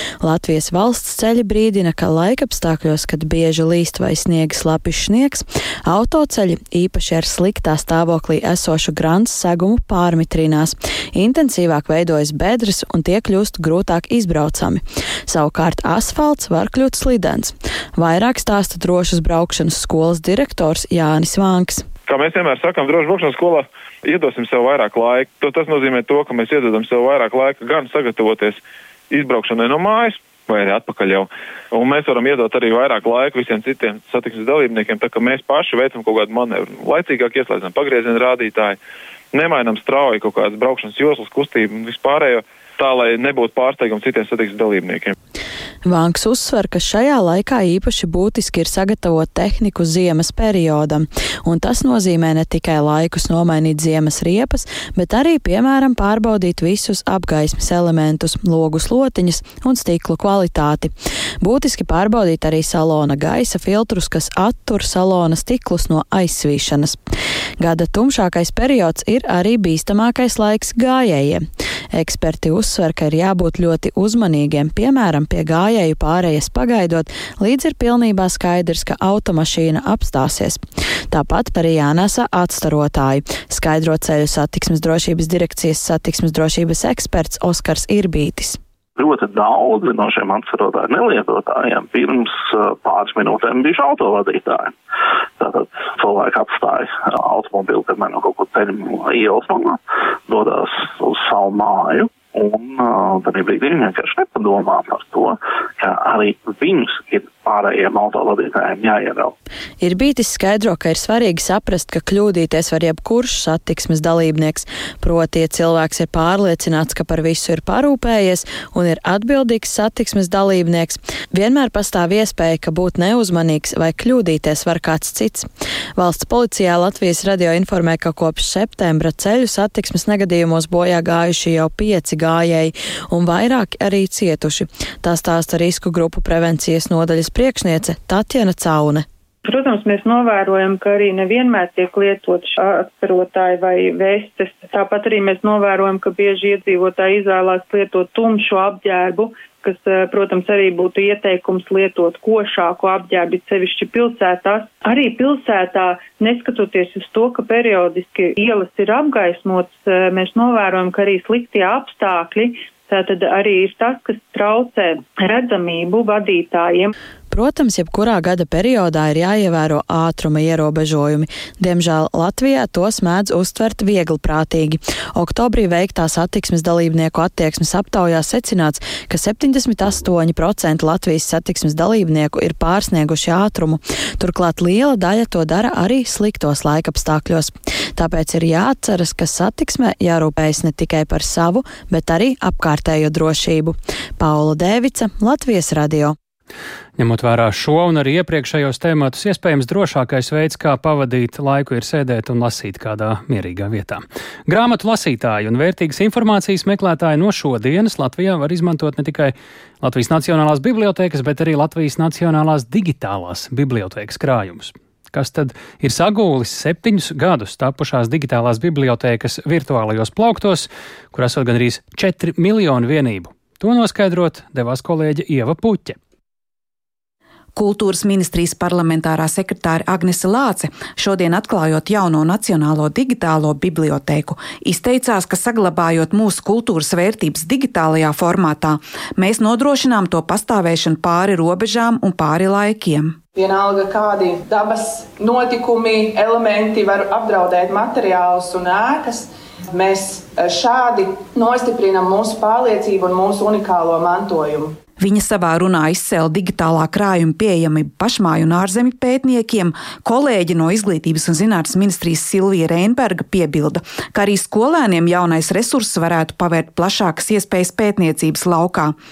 Latvijas valsts ceļi brīdina, ka laikapstākļos, kad bieži līst vai sniega slapjš sniegs, autoceļi īpaši ar sliktā stāvoklī esošu grants segumu pārmitrinās. Intensīvāk veidojas bedres un tie kļūst grūtāk izbraucami. Savukārt asfalts var kļūt slidens. Vairāk stāsta drošas braukšanas skolas direktors Jānis Vānks. Kā mēs vienmēr sakām, droši braukšanas skolā iedosim sev vairāk laika. Tas nozīmē to, ka mēs iedodam sev vairāk laika gan sagatavoties izbraukšanai no mājas, vai arī atpakaļ jau. Un mēs varam iedot arī vairāk laika visiem citiem satiksmes dalībniekiem, tā ka mēs paši veicam kaut kādu manevru. Laicīgāk ieslēdzam pagrieziena rādītāju, nemainam strauji kaut kādas braukšanas joslas kustību un vispārējo tā, lai nebūtu pārsteigums citiem satiksmes dalībniekiem. Vanks uzsver, ka šajā laikā īpaši būtiski ir sagatavot tehniku ziemas periodam, un tas nozīmē ne tikai laikus nomainīt ziemas riepas, bet arī, piemēram, pārbaudīt visus apgaismes elementus, logu slotiņas un stiklu kvalitāti. Būtiski pārbaudīt arī salona gaisa filtrus, kas attur salona stiklus no aizsvīšanas. Gada tumšākais periods ir arī bīstamākais laiks gājējiem. Eksperti uzsver, ka ir jābūt ļoti uzmanīgiem, piemēram, pie gājēju pārējas pagaidot, līdz ir pilnībā skaidrs, ka automašīna apstāsies. Tāpat par jānesa atstarotāju, skaidro ceļu satiksmes drošības direkcijas satiksmes drošības eksperts Oskars Irbītis ļoti daudzi no šiem atcerotājiem nelietotājiem pirms uh, pāris minūtēm bijuši autovadītāji. Tātad cilvēki atstāja automobili, kad man no kaut kur ceļu ielas malā, dodas uz savu māju Un uh, tad brīdī viņi vienkārši nepadomā par to, ka arī viņus ir pārējiem autovadītājiem jāievēl. Ir bijis skaidro, ka ir svarīgi saprast, ka kļūdīties var jebkurš satiksmes dalībnieks. Proti, ja cilvēks ir pārliecināts, ka par visu ir parūpējies un ir atbildīgs satiksmes dalībnieks, vienmēr pastāv iespēja, ka būt neuzmanīgs vai kļūdīties var kāds cits. Valsts policijā Latvijas radio informē, ka kopš septembra ceļu satiksmes negadījumos bojā gājuši jau pieci gājēji un vairāki arī cietuši. Tā stāsta risku grupu prevencijas nodaļas priekšniece Tatjana Caune. Protams, mēs novērojam, ka arī nevienmēr tiek lietots atcerotāji vai vestes. Tāpat arī mēs novērojam, ka bieži iedzīvotāji izvēlās lietot tumšu apģērbu, kas, eh, protams, arī būtu ieteikums lietot košāku apģērbu, sevišķi pilsētās. Arī pilsētā, neskatoties uz to, ka periodiski ielas ir apgaismotas, eh, mēs novērojam, ka arī sliktie apstākļi Tātad arī ir tas, kas traucē redzamību vadītājiem. Protams, jebkurā gada periodā ir jāievēro ātruma ierobežojumi. Diemžēl Latvijā tos mēdz uztvert viegliprātīgi. Oktobrī veiktā satiksmes dalībnieku attieksmes aptaujā secināts, ka 78% Latvijas satiksmes dalībnieku ir pārsnieguši ātrumu. Turklāt liela daļa to dara arī sliktos laikapstākļos. Tāpēc ir jāatceras, ka satiksmē jārūpējas ne tikai par savu, bet arī apkārtējo drošību. Paula Dēvica, Latvijas radio. Ņemot vērā šo un arī iepriekšējos tematus, iespējams drošākais veids, kā pavadīt laiku, ir sēdēt un lasīt kādā mierīgā vietā. Grāmatu lasītāji un vērtīgas informācijas meklētāji no šodienas Latvijā var izmantot ne tikai Latvijas Nacionālās bibliotēkas, bet arī Latvijas Nacionālās digitālās bibliotēkas krājumus kas tad ir sagūlis septiņus gadus tapušās digitālās bibliotēkas virtuālajos plauktos, kur esot gandrīz 4 miljonu vienību. To noskaidrot devās kolēģe Ieva Puķe. Kultūras ministrijas parlamentārā sekretāra Agnese Lāce šodien atklājot jauno Nacionālo digitālo bibliotēku, izteicās, ka saglabājot mūsu kultūras vērtības digitālajā formātā, mēs nodrošinām to pastāvēšanu pāri robežām un pāri laikiem. Vienalga, kādi dabas notikumi, elementi var apdraudēt materiālus un ēkas. Mēs šādi nostiprinām mūsu pārliecību un mūsu unikālo mantojumu. Viņa savā runā izcēla digitālā krājuma pieejamību pašmāju un ārzemju pētniekiem. Kolēģi no Izglītības un zinātnes ministrijas Silvija Reinberga piebilda, ka arī skolēniem jaunais resurss varētu pavērt plašākas iespējas pētniecības laukā.